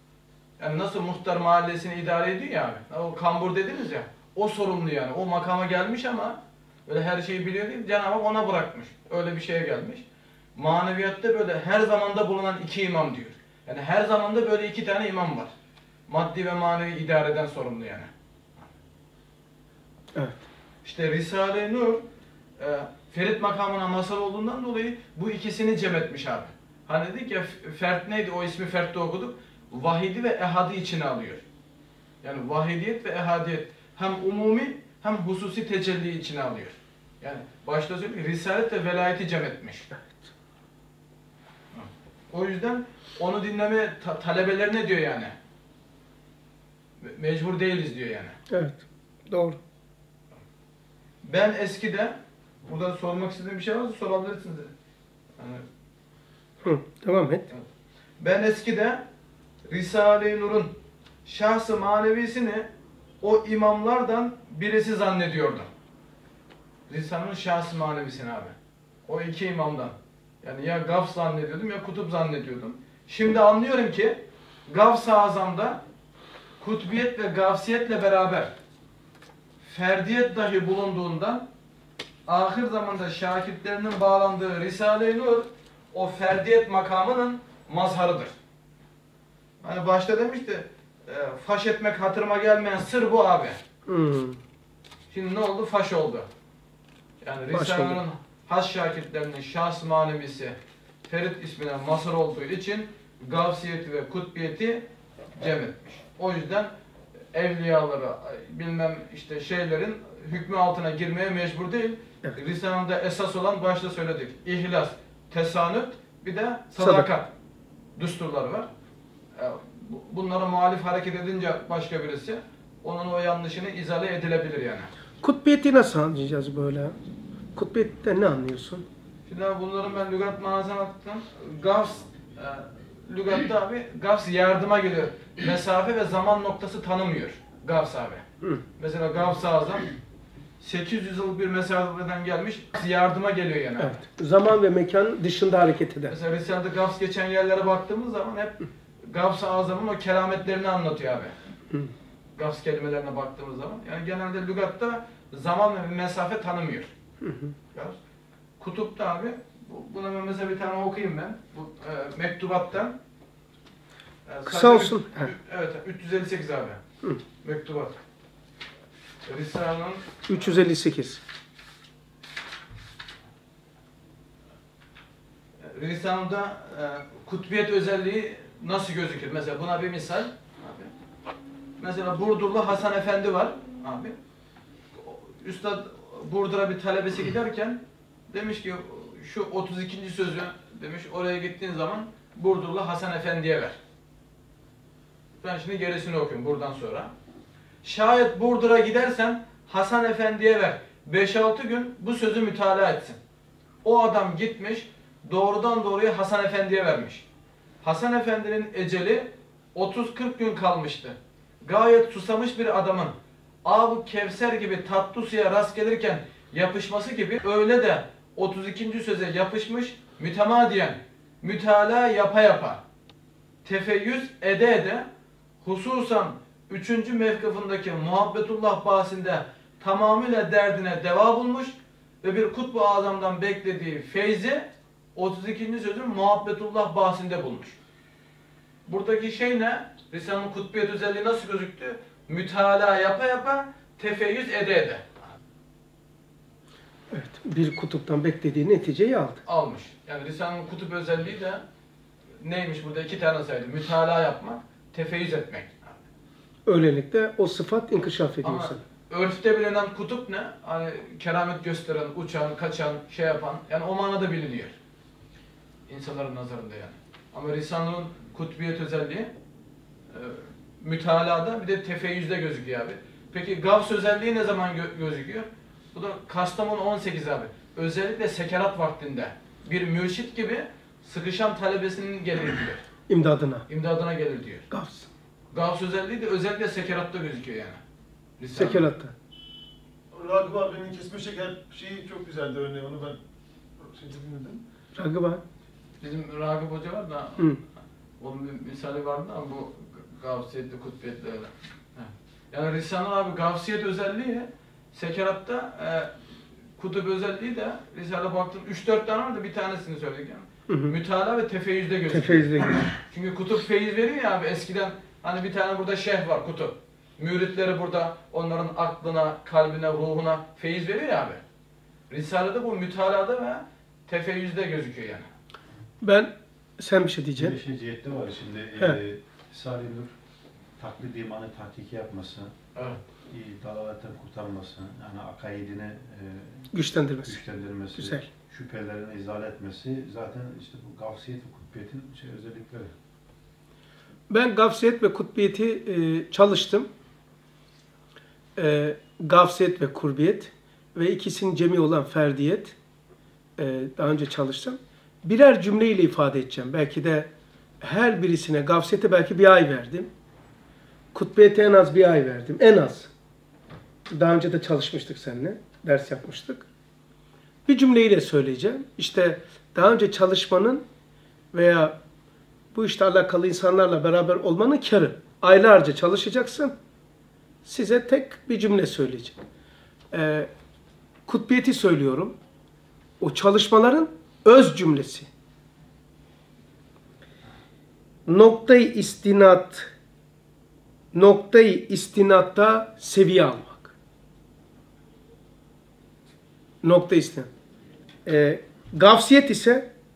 Yani nasıl muhtar mahallesini idare ediyor ya abi. O kambur dediniz ya. O sorumlu yani. O makama gelmiş ama böyle her şeyi biliyor değil. Cenab-ı Hak ona bırakmış. Öyle bir şeye gelmiş. Maneviyatta böyle her zamanda bulunan iki imam diyor. Yani her zamanda böyle iki tane imam var. Maddi ve manevi idareden sorumlu yani. Evet. İşte Risale-i Nur e, Ferit makamına masal olduğundan dolayı bu ikisini cem etmiş abi. Hani dedik ya fert neydi o ismi fertte okuduk. Vahidi ve ehadi içine alıyor. Yani vahidiyet ve ehadiyet hem umumi hem hususi tecelli içine alıyor. Yani başta söyleyeyim risalet ve velayeti cem etmiş. O yüzden onu dinleme ta- talebeler ne diyor yani? Me- Mecbur değiliz diyor yani. Evet. Doğru. Ben eskide burada sormak istediğim bir şey varsa sorabilirsiniz. Yani Hı, devam et. ben eskide Risale-i Nur'un şahsı manevisini o imamlardan birisi zannediyordum. Risale'nin şahsı manevisini abi. O iki imamdan. Yani ya Gavs zannediyordum ya Kutup zannediyordum. Şimdi anlıyorum ki Gavs-ı Azam'da kutbiyet ve gavsiyetle beraber ferdiyet dahi bulunduğundan ahir zamanda şakirtlerinin bağlandığı Risale-i Nur o ferdiyet makamının mazharıdır. Hani başta demişti e, faş etmek hatırıma gelmeyen sır bu abi. Hı. Şimdi ne oldu? Faş oldu. Yani Risale'nin has şakirtlerinin şahs manevisi Ferit ismine mazhar olduğu için gavsiyeti ve kutbiyeti cem etmiş. O yüzden evliyaları bilmem işte şeylerin hükmü altına girmeye mecbur değil. Evet. Risale'de esas olan başta söyledik. İhlas, tesanüt bir de Sadakat. sadakat düsturları var. E, bu- Bunlara muhalif hareket edince başka birisi onun o yanlışını izale edilebilir yani. Kutbiyeti nasıl anlayacağız böyle? Kutbiyette ne anlıyorsun? Şimdi abi bunların ben lügat manasına baktım. Gavs e, lügatta abi gavs yardıma geliyor. Mesafe ve zaman noktası tanımıyor. Gavs abi. Hı. Mesela Gavs-ı Azam 800 yıllık bir mesafeden gelmiş yardıma geliyor yani. Evet. Zaman ve mekan dışında hareket eder. Mesela Risale'de Gavs geçen yerlere baktığımız zaman hep Gavs-ı Azam'ın o kerametlerini anlatıyor abi. Gavs kelimelerine baktığımız zaman. Yani genelde lügatta zaman ve mesafe tanımıyor. Gavs. Kutupta abi, bu- buna mesela bir tane okuyayım ben. Bu e, mektubattan. E, Kısa olsun. evet, 358 abi. Hı. Mektubat. Risale'nin 358. Risale'de e, kutbiyet özelliği nasıl gözükür? Mesela buna bir misal. Abi. Mesela Burdurlu Hasan Efendi var abi. Üstad Burdur'a bir talebesi giderken demiş ki şu 32. sözü demiş oraya gittiğin zaman Burdurlu Hasan Efendi'ye ver. Ben şimdi gerisini okuyayım buradan sonra. Şayet Burdur'a gidersen Hasan Efendi'ye ver. 5-6 gün bu sözü mütalaa etsin. O adam gitmiş doğrudan doğruya Hasan Efendi'ye vermiş. Hasan Efendi'nin eceli 30-40 gün kalmıştı. Gayet susamış bir adamın Abu Kevser gibi tatlı suya rast gelirken yapışması gibi öyle de 32. söze yapışmış mütemadiyen mütalaa yapa yapa tefeyyüz ede ede hususan 3. mevkıfındaki muhabbetullah bahsinde tamamıyla derdine deva bulmuş ve bir kutbu azamdan beklediği feyzi 32. sözün muhabbetullah bahsinde bulmuş. Buradaki şey ne? Risale'nin kutbiyet özelliği nasıl gözüktü? Mütalaa yapa yapa tefeyyüz ede ede Evet. Bir kutuptan beklediği neticeyi aldı. almış. Yani Risale'nin kutup özelliği de neymiş burada iki tane saydı. Mütalaa yapmak, tefeyyüz etmek. Öylelikle o sıfat inkişaf ediyor Ama sana. örfte bilinen kutup ne? Hani keramet gösteren, uçan, kaçan, şey yapan. Yani o manada biliniyor. İnsanların nazarında yani. Ama Risale'nin kutbiyet özelliği e, mütalada bir de tefeyyüzde gözüküyor abi. Peki Gavs özelliği ne zaman gö- gözüküyor? Bu da Kastamonu 18 abi. Özellikle sekerat vaktinde bir mürşit gibi sıkışan talebesinin gelir diyor. İmdadına. İmdadına gelir diyor. Gafs. Gavs özelliği de özellikle sekeratta gözüküyor yani. Risale. Sekelatta. Ragıp abinin kesme şeker şeyi çok güzeldi örneği onu ben şey dinledim. Ragıp abi. Bizim Ragıp Hoca var da Hı. onun bir misali vardı ama bu gavsiyetli, kutbiyetli öyle. Yani Risale abi gavsiyet özelliği sekeratta e, kutup özelliği de Risale baktım 3-4 tane var da bir tanesini söyledik yani. Hı hı. Mütalaa ve tefeyyüzde gözüküyor. Tefeyyüzle giriyor. Çünkü kutup feyiz veriyor ya abi eskiden hani bir tane burada şeyh var kutup. Müritleri burada onların aklına, kalbine, ruhuna feyiz veriyor ya abi. Risale'de bu mütalada ve tefeyyüzde gözüküyor yani. Ben sen bir şey Bir diyeceksin. de şey cihette var şimdi. Evet. E, Salih Nur taklit imanı tahkiki yapması, Evet. iyi dalaletten kurtarması, yani akaidini e, Güçlendirmesi. güçlendirmesi, Güzel. şüphelerini izale etmesi zaten işte bu gavsiyet ve kutbiyetin şey özellikleri. Ben gafsiyet ve kutbiyeti e, çalıştım. E, gafsiyet ve kurbiyet ve ikisinin cemi olan ferdiyet e, daha önce çalıştım. Birer cümleyle ifade edeceğim. Belki de her birisine gafsiyete belki bir ay verdim. Kutbiyete en az bir ay verdim. En az. Daha önce de çalışmıştık seninle. Ders yapmıştık. Bir cümleyle söyleyeceğim. İşte daha önce çalışmanın veya bu işte alakalı insanlarla beraber olmanın karı. Aylarca çalışacaksın. Size tek bir cümle söyleyeceğim. Ee, kutbiyeti söylüyorum. O çalışmaların öz cümlesi. Noktayı istinat noktayı istinatta seviye almak. Nokta istinat. Ee, gafsiyet ise